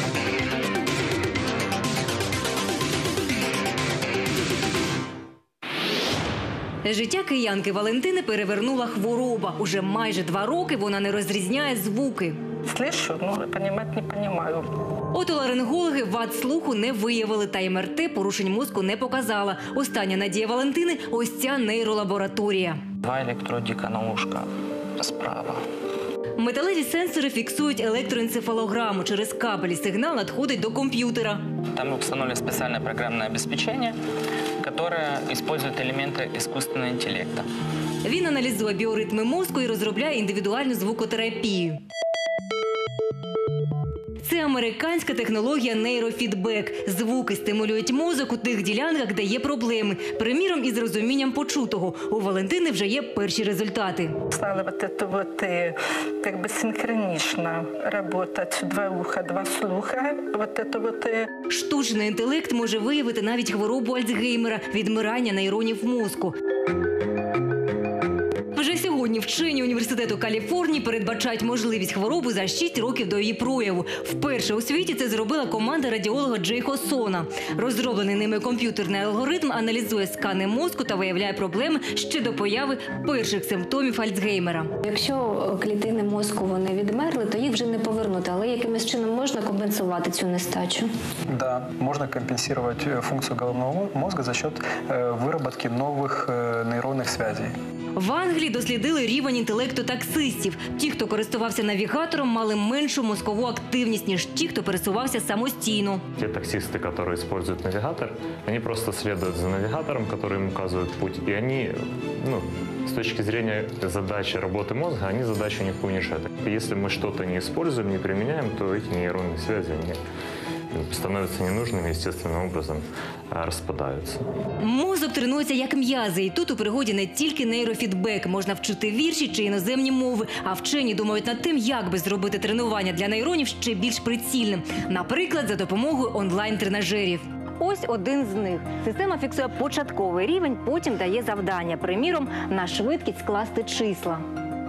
Життя киянки Валентини перевернула хвороба. Уже майже два роки вона не розрізняє звуки. Слышу, ну понимать не понимаю. Отоларингологи вад слуху не виявили, та й МРТ порушень мозку не показала. Остання надія Валентини – ось ця нейролабораторія. Два електродика на ушко справа. Металеві сенсори фіксують електроенцефалограму. Через кабелі сигнал надходить до комп'ютера. Там установлено спеціальне програмне обезпечення, яке використовує елементи іскусственного інтелекту. Він аналізує біоритми мозку і розробляє індивідуальну звукотерапію. Це американська технологія нейрофідбек. Звуки стимулюють мозок у тих ділянках, де є проблеми. Приміром, із розумінням почутого у Валентини вже є перші результати. Стала вот эта вот якби синхронічна робота. Два уха, два слуха. Вот э. штучний інтелект може виявити навіть хворобу Альцгеймера, відмирання нейронів мозку. Сьогодні вчені університету Каліфорнії передбачають можливість хвороби за 6 років до її прояву. Вперше у світі це зробила команда радіолога Джей Хосона. Розроблений ними комп'ютерний алгоритм аналізує скани мозку та виявляє проблеми ще до появи перших симптомів Альцгеймера. Якщо клітини мозку вони відмерли, то їх вже не повернути. Але якимось чином можна компенсувати цю нестачу? Да, можна компенсувати е, функцію головного мозку за счет е, виробітки нових е, нейронних связей. В Англії дослідили зрозуміли рівень інтелекту таксистів. Ті, хто користувався навігатором, мали меншу мозкову активність ніж ті, хто пересувався самостійно. Ті таксисти, які використовують навігатор, вони просто слідують за навігатором, який їм вказує путь, і вони, ну с точки зрения задачи работы мозга, они задачу не понижают. Если мы что-то не используем, не применяем, то этих нейронных связей нет становятся ненужными, естественным образом распадаются. Мозок тренується як м'язи, і тут у пригоді не тільки нейрофідбек. Можна вчити вірші чи іноземні мови. А вчені думають над тим, як би зробити тренування для нейронів ще більш прицільним. Наприклад, за допомогою онлайн-тренажерів. Ось один з них. Система фіксує початковий рівень, потім дає завдання, приміром, на швидкість скласти числа.